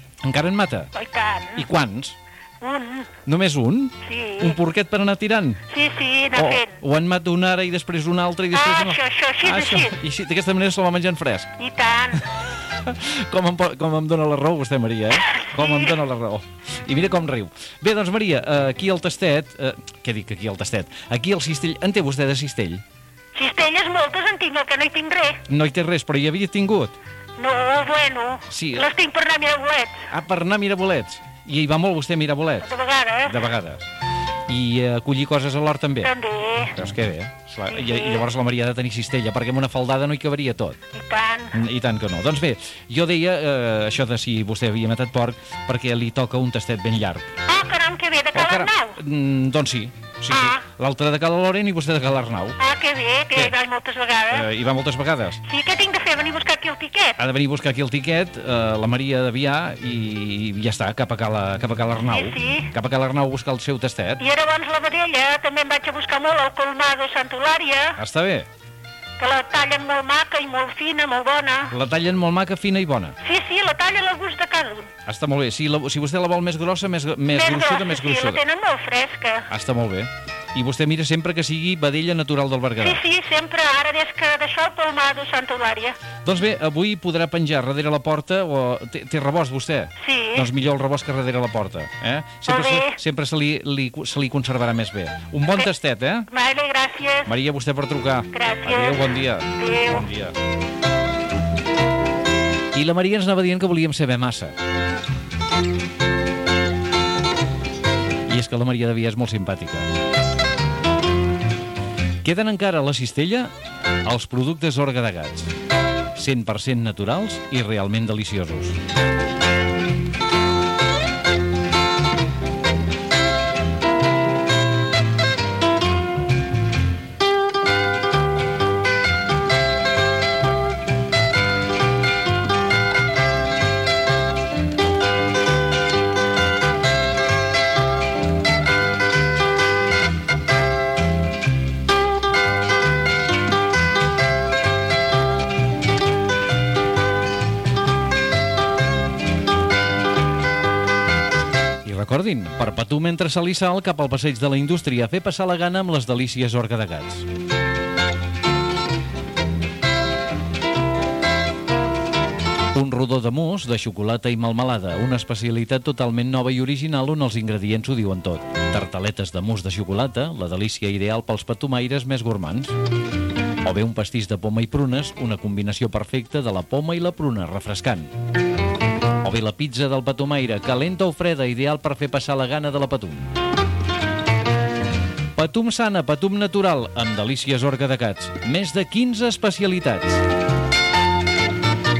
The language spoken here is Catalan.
Encara en mata? oh, i tant. I quants? Un, Només un? sí. Un porquet per anar tirant? Sí, sí, anar O, fent. o en mata una ara i després una altra i després Ah, una... això, això, així, així. I així, d'aquesta manera se la mengen fresc. I tant. Com em, po- com em dóna la raó vostè, Maria, eh? Com em dóna la raó. I mira com riu. Bé, doncs, Maria, eh, aquí al tastet... Eh, què dic, aquí al tastet? Aquí al cistell... En té vostè de cistell? Cistelles moltes en tinc, el que no hi tinc res. No hi té res, però hi havia tingut. No, bueno, Sí. les tinc per anar a miragolets, A Ah, per anar a mirabolets. I hi va molt vostè a mirabolets, de vegades. de vegades. I eh, a collir coses a l'hort també. També, Veus que bé? eh? Clar, i, I llavors la Maria ha de tenir cistella, perquè amb una faldada no hi cabaria tot. i tant. I tant que no. Doncs bé, jo deia eh, això de si vostè havia matat porc perquè li toca un tastet ben llarg. Ah, caram, que bé, de Oh, Cal caram. Arnau. Mm, doncs sí. sí, sí. Ah. L'altre de Cala Loren i vostè de Cala Arnau. Ah, que bé, que Què? hi vaig moltes vegades. Eh, hi va moltes vegades. Sí, què tinc de fer? Venir a buscar aquí el tiquet? Ha de venir a buscar aquí el tiquet, eh, la Maria de Vià, i, i ja està, cap a Cala, cap a Cala Arnau. Sí, sí. Cap a Cala Arnau a buscar el seu tastet. I ara abans la vedella, també em vaig a buscar molt al Colmado Santolària, Està bé. que la tallen molt maca i molt fina, molt bona. La tallen molt maca, fina i bona. Sí, sí, la tallen al gust de cada un. Està molt bé. Si, la, si vostè la vol més grossa, més, més, més grossuda, més Ah, sí, la grossuda. tenen molt fresca. Està molt bé. I vostè mira sempre que sigui vedella natural del Berguedà. Sí, sí, sempre, ara des que d'això el Palmado Santa Eulària. Doncs bé, avui podrà penjar darrere la porta o... Té, té rebost, vostè? Sí. Doncs millor el rebost que darrere la porta, eh? Sempre, Molt se, bé. sempre se, li, li, se li conservarà més bé. Un bon tastet, eh? Vale, gràcies. Maria, vostè per trucar. Gràcies. Adéu, bon dia. Adéu. Bon dia. I la Maria ens anava dient que volíem saber massa. I és que la Maria de Via és molt simpàtica. Queden encara a la cistella els productes Orga de Gats. 100% naturals i realment deliciosos. I recordin, perpetu mentre se li sal cap al passeig de la indústria a fer passar la gana amb les delícies Orga de Gats. Un rodó de mousse, de xocolata i melmelada, una especialitat totalment nova i original on els ingredients ho diuen tot. Tartaletes de mousse de xocolata, la delícia ideal pels patumaires més gormands. O bé un pastís de poma i prunes, una combinació perfecta de la poma i la pruna, refrescant. O bé la pizza del patumaire, calenta o freda, ideal per fer passar la gana de la patum. Patum sana, patum natural, amb delícies orga de gats. Més de 15 especialitats.